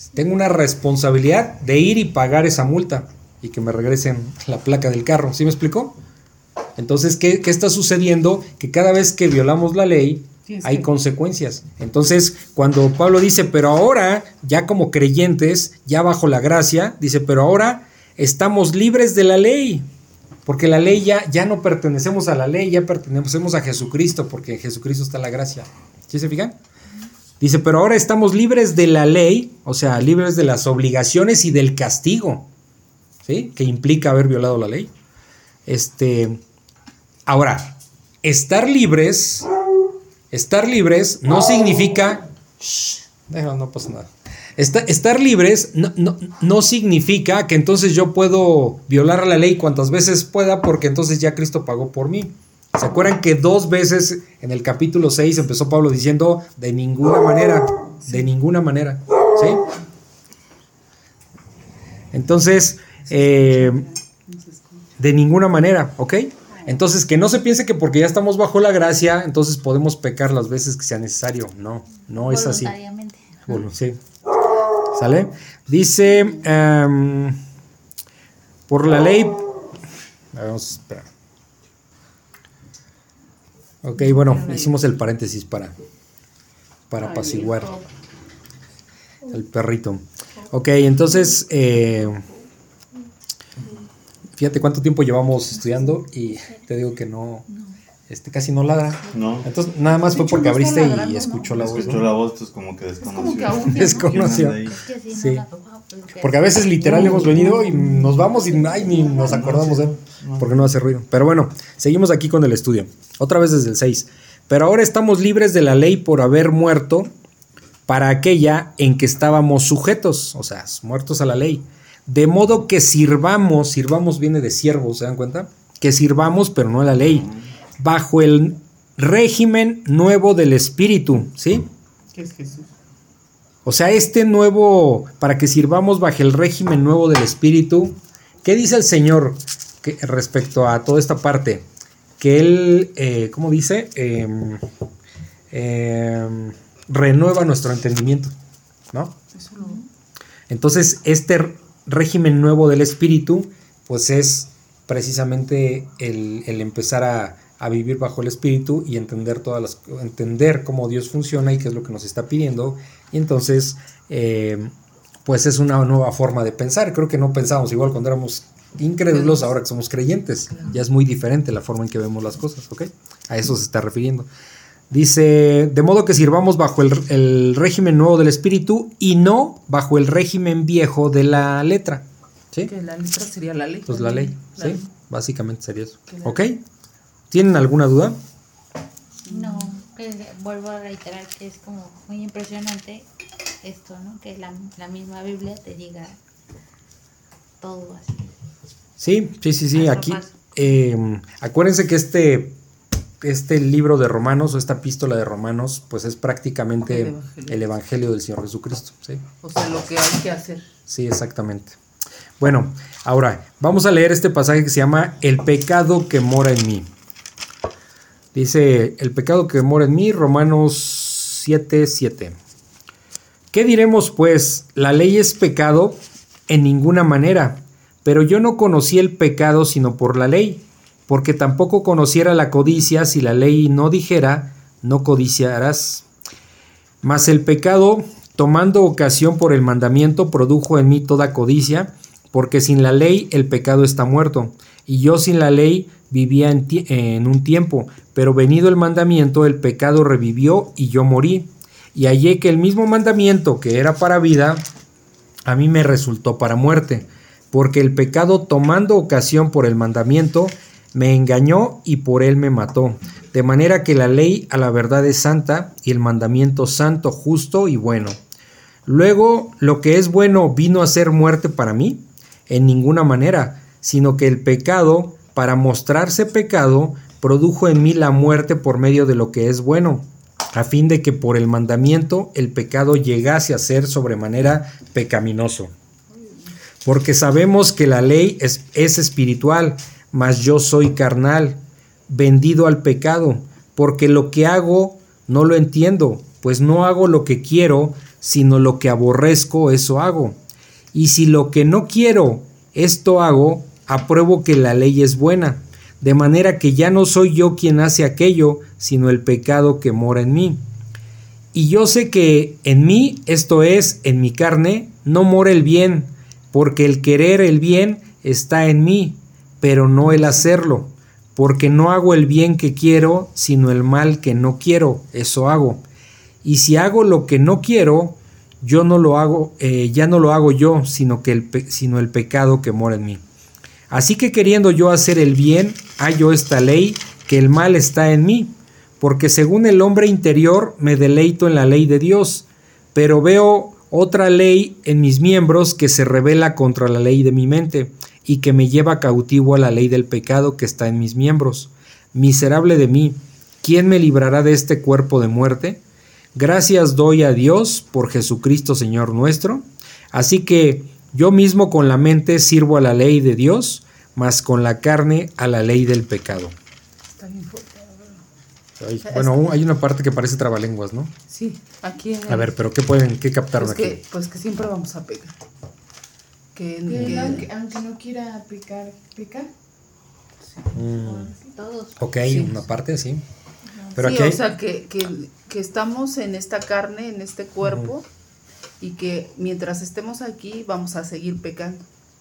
Tengo una responsabilidad de ir y pagar esa multa y que me regresen la placa del carro. ¿Sí me explicó? Entonces, ¿qué, qué está sucediendo? Que cada vez que violamos la ley hay que- consecuencias. Entonces, cuando Pablo dice, pero ahora, ya como creyentes, ya bajo la gracia, dice, pero ahora estamos libres de la ley. Porque la ley ya, ya no pertenecemos a la ley, ya pertenecemos a Jesucristo, porque en Jesucristo está la gracia. ¿Sí se fijan? Dice, pero ahora estamos libres de la ley, o sea, libres de las obligaciones y del castigo, ¿sí? Que implica haber violado la ley. Este, ahora, estar libres, estar libres no significa, Shh, no pasa nada. Esta- estar libres no, no- no significa que entonces yo puedo violar la ley cuantas veces pueda porque entonces ya Cristo pagó por mí. ¿Se acuerdan que dos veces en el capítulo 6 empezó Pablo diciendo de ninguna manera, de ninguna manera? ¿Sí? Entonces, eh, de ninguna manera, ¿ok? Entonces, que no se piense que porque ya estamos bajo la gracia, entonces podemos pecar las veces que sea necesario. No, no es así. Bueno, sí. ¿Sale? Dice, em, por la ley... Vamos a esperar. Ok, bueno, hicimos el paréntesis para, para Ay, apaciguar hijo. el perrito. Ok, entonces, eh, fíjate cuánto tiempo llevamos estudiando y te digo que no, este casi no ladra. No. Entonces, nada más fue porque abriste y escuchó la voz. Escuchó la voz, pues como que Es desconoció. como que aún Desconoció. Es que sí, Porque a veces literal hemos venido y nos vamos y ay, ni nos acordamos de él, porque no hace ruido. Pero bueno, seguimos aquí con el estudio. Otra vez desde el 6. Pero ahora estamos libres de la ley por haber muerto para aquella en que estábamos sujetos, o sea, muertos a la ley. De modo que sirvamos, sirvamos viene de siervos, ¿se dan cuenta? Que sirvamos, pero no a la ley, bajo el régimen nuevo del espíritu, ¿sí? ¿Qué es Jesús? O sea, este nuevo, para que sirvamos bajo el régimen nuevo del Espíritu, ¿qué dice el Señor que- respecto a toda esta parte? Que Él, eh, ¿cómo dice? Em, em, renueva nuestro entendimiento, ¿no? Entonces, este régimen nuevo del Espíritu, pues es precisamente el, el empezar a, a vivir bajo el Espíritu y entender todas las, entender cómo Dios funciona y qué es lo que nos está pidiendo. Y entonces, eh, pues es una nueva forma de pensar. Creo que no pensábamos igual cuando éramos incrédulos, ahora que somos creyentes. Ya es muy diferente la forma en que vemos las cosas, ¿ok? A eso se está refiriendo. Dice, de modo que sirvamos bajo el, el régimen nuevo del Espíritu y no bajo el régimen viejo de la letra. ¿Sí? Que la letra sería la ley. Pues la ley, La ¿sí? ley. Básicamente sería eso. ¿Ok? ¿Tienen alguna duda? Vuelvo a reiterar que es como muy impresionante esto, ¿no? Que la, la misma Biblia te diga todo así. Sí, sí, sí, sí. Aquí, paso. eh, acuérdense que este, este libro de Romanos o esta epístola de Romanos, pues es prácticamente El el Evangelio. evangelio, del Señor Jesucristo. Sí, O sea, lo que hay que hacer. sí, exactamente. Bueno, ahora vamos a leer este pasaje que se llama El pecado que mora en mí. Dice, el pecado que mora en mí, Romanos 7, 7. ¿Qué diremos pues? ¿La ley es pecado? En ninguna manera. Pero yo no conocí el pecado sino por la ley, porque tampoco conociera la codicia si la ley no dijera, no codiciarás. Mas el pecado, tomando ocasión por el mandamiento, produjo en mí toda codicia, porque sin la ley el pecado está muerto, y yo sin la ley vivía en, en un tiempo, pero venido el mandamiento el pecado revivió y yo morí. Y hallé que el mismo mandamiento que era para vida, a mí me resultó para muerte, porque el pecado tomando ocasión por el mandamiento, me engañó y por él me mató. De manera que la ley a la verdad es santa y el mandamiento santo, justo y bueno. Luego, lo que es bueno vino a ser muerte para mí, en ninguna manera, sino que el pecado, para mostrarse pecado, produjo en mí la muerte por medio de lo que es bueno, a fin de que por el mandamiento el pecado llegase a ser sobremanera pecaminoso. Porque sabemos que la ley es, es espiritual, mas yo soy carnal, vendido al pecado, porque lo que hago no lo entiendo, pues no hago lo que quiero, sino lo que aborrezco, eso hago. Y si lo que no quiero, esto hago, apruebo que la ley es buena, de manera que ya no soy yo quien hace aquello, sino el pecado que mora en mí. Y yo sé que en mí, esto es, en mi carne, no mora el bien, porque el querer el bien está en mí, pero no el hacerlo, porque no hago el bien que quiero, sino el mal que no quiero, eso hago. Y si hago lo que no quiero, yo no lo hago, eh, ya no lo hago yo, sino que el, sino el pecado que mora en mí. Así que queriendo yo hacer el bien, hallo esta ley, que el mal está en mí, porque según el hombre interior me deleito en la ley de Dios, pero veo otra ley en mis miembros que se revela contra la ley de mi mente y que me lleva cautivo a la ley del pecado que está en mis miembros. Miserable de mí, ¿quién me librará de este cuerpo de muerte? Gracias doy a Dios por Jesucristo Señor nuestro. Así que yo mismo con la mente sirvo a la ley de Dios, mas con la carne a la ley del pecado. Está bien fuerte. Ay, bueno, hay una parte que parece trabalenguas, ¿no? Sí, aquí en A ver, pero ¿qué pueden, qué captaron pues aquí? que, pues que siempre vamos a pegar. Que, Que que- aunque, aunque no quiera pecar, peca. Mm, Todos. ok, Sí. una parte sí. Pero sí, aquí hay- o sea, que, que, que estamos en esta carne, en este cuerpo, y que mientras estemos aquí vamos a seguir pecando.